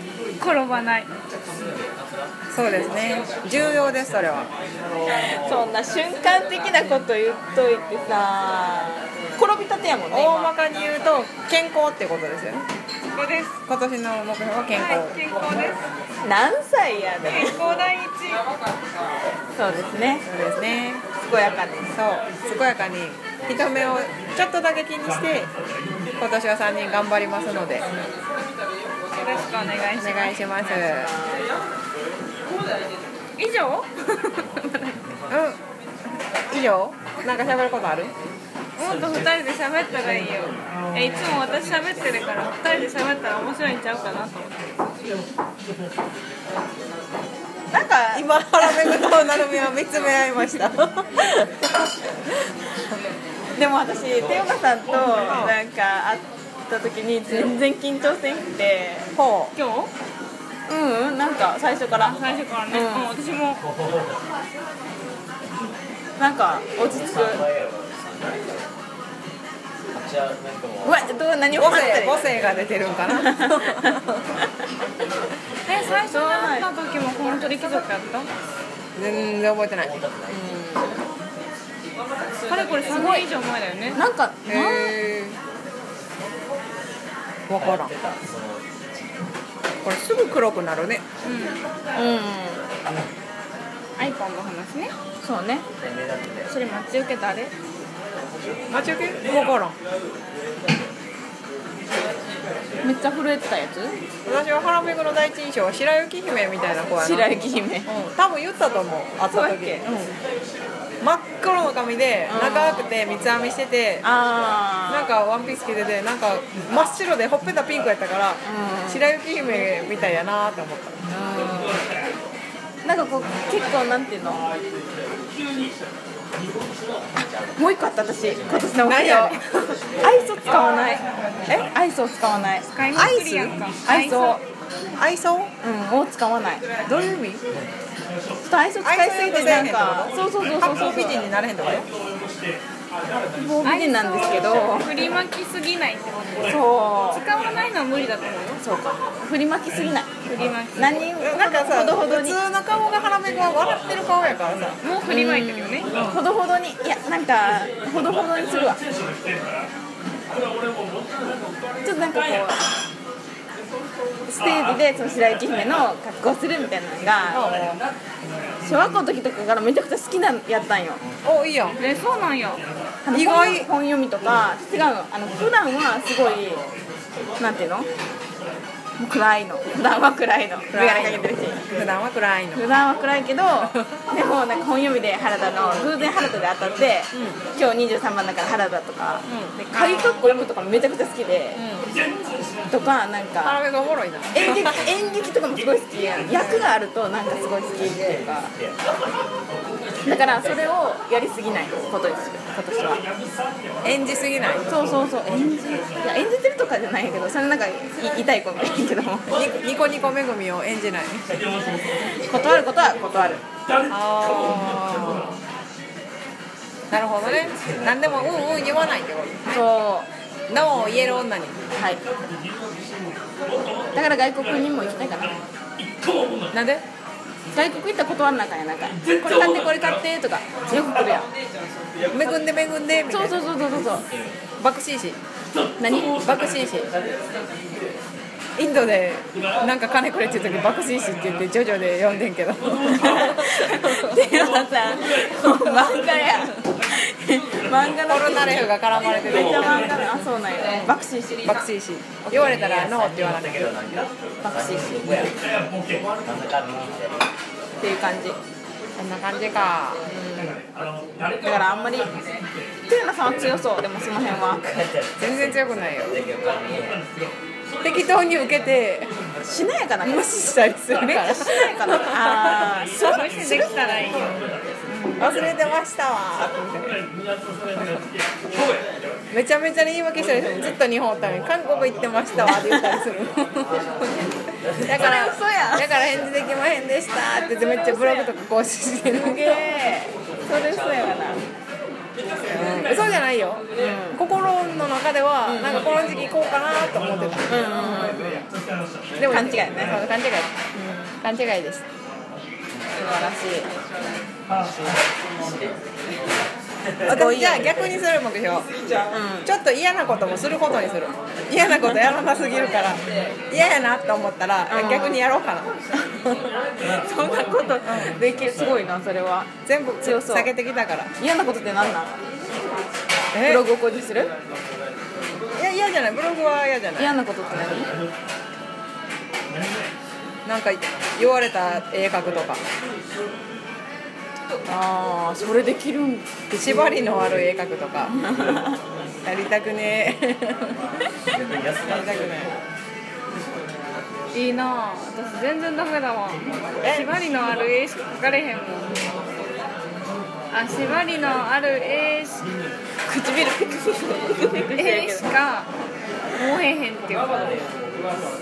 転ばないそうですね重要ですそれはそんな瞬間的なこと言っといてさ転びたてやもんね大今まかに言うと健康ってことですよねここです今年の目標は健康、はい健康です何歳やね健康第一そうですねそうですね健やかにそう健やかに人目をちょっとだけ気にして今年は3人頑張りますのでよろしくお願いおし願まいすします以上 うん以上なんか喋ることあるもっと二人で喋ったらいいよえいつも私喋ってるから二人で喋ったら面白いんちゃうかなと思ってなんか今原めぐとなるみは見つめ合いました でも私テヨカさんとなんか会った時に全然緊張せんくてほ今日うんうんなんか最初から最初からね、ううんん、私もなんか落ち着くうわどう何うを母話した性母らいい性が出てるんかなえ最初に会った時もこの鳥貴族やった 全然覚えてないかれこれ3年以上前だよ ねなんかなへんえわからんこれすぐ黒くなるねうんうん iPhone の話ねそうねそれ待ち受けたあれ待ち受けわからんめっちゃ震えてたやつ私は原めぐの第一印象は白雪姫みたいな子やな白雪姫うん、多分言ったと思う会った時真っ黒の髪でうん長くて三つ編みしててああなんかワンピース着ててなんか真っ白でほっぺたピンクやったからうん白雪姫みたいやなって思ったなんかこう結構なんていうのあもう一個あった私今年の目何標やねん 愛想使わないえ愛想使わない使いまくりやんか愛想愛想うんを使わないちょどういう意味っと愛想使いすぎてなんかそうそうそうそう発そ泡う美人になれへんとかね八方美人なんですけど振りまきすぎないってことそ使わないのは無理だと思うようそうか振りまきすぎない振りまき何なんかさほどほど普に通の顔が原めぐは笑ってる顔やからさもう振りまいてるよねほどほどにいやなんかほどほどにするわちょっとなんかこうステージでその白雪姫の格好をするみたいなのが小学校の時とかからめちゃくちゃ好きなんやったんよおいいやんうんえそうなんやあの意外本本読みとか違うのあの普段はすごいなんていうのもう暗いの普段は暗いの眼鏡かけてるし普段は暗いの普段は暗いけどでもなんか本読みで原田の偶然原田で当たって、今日23番だから原田とか、うんで鍵括弧読むとかめちゃくちゃ好きで、とかなんか原めぐおもろいな演劇演劇とかもすごい好きやん役があるとなんかすごい好きっていうかだからそれをやりすぎないことにする今年は演じすぎないそうそうそう演じいや演じてるとかじゃないけどそれなんかい痛い子みたいやけ どもにニコニコめぐみを演じない断ることは断るあなるほどね何でもうんうん言わないってこそうとノーを言える女にはいだから外国にも行きたいかななんで外国行ったら断んなあかんやんなんかこれ買ってこれ買ってとかよく来るやん恵んで恵んでみそたういなそうそうそうそうそうバクシーシ何バクシーシインドでなんか金くれって言う時バクシーシって言ってジョジョで 呼んでんけどテーマさん漫画や漫画のコロナレフが絡まれてめっちてゃ漫画のあそうなんやバクシーしバクシーシ言われたらノーって言わないけどバクシーしっていう感じこんな感じかだからあんまりテーマさんは強そうでもその辺は全然強くないよ適当に受けてしなやかな無視したりするかめっちゃらしなやかなあーそう無視できたらいいよ忘れてましたわめちゃめちゃ言い訳したりするずっと日本おったのに韓国行ってましたわって言ったりするだからそれ嘘やんだから返事できまへんでしたって言ってめっちゃブログとか更新してるすげえそれそうやわなそうじゃないよ、心の中ではなんかこの時期行こうかなと思ってた、でも勘違いねそう勘違い、勘違いです素晴らしい私じゃあ逆にする目標、ちょっと嫌なこともすることにする嫌なことやらなすぎるから嫌やなと思ったら、うん逆にやろうかなそんなことできるすごいなそれは全部強そう避けてきたから嫌なことって何なのブブロロググを更新するいや嫌じゃないブログは嫌じゃない嫌なことって何なんか言われた絵描くとかああそれできるん縛りの悪い絵描くとかやりたくね えやりたくないいいなあ私全然ダメだわえ縛りのある絵しか描かれへんもんあ縛りのある絵し唇ピクピクピクピクして絵るけしどか思えへんっていうか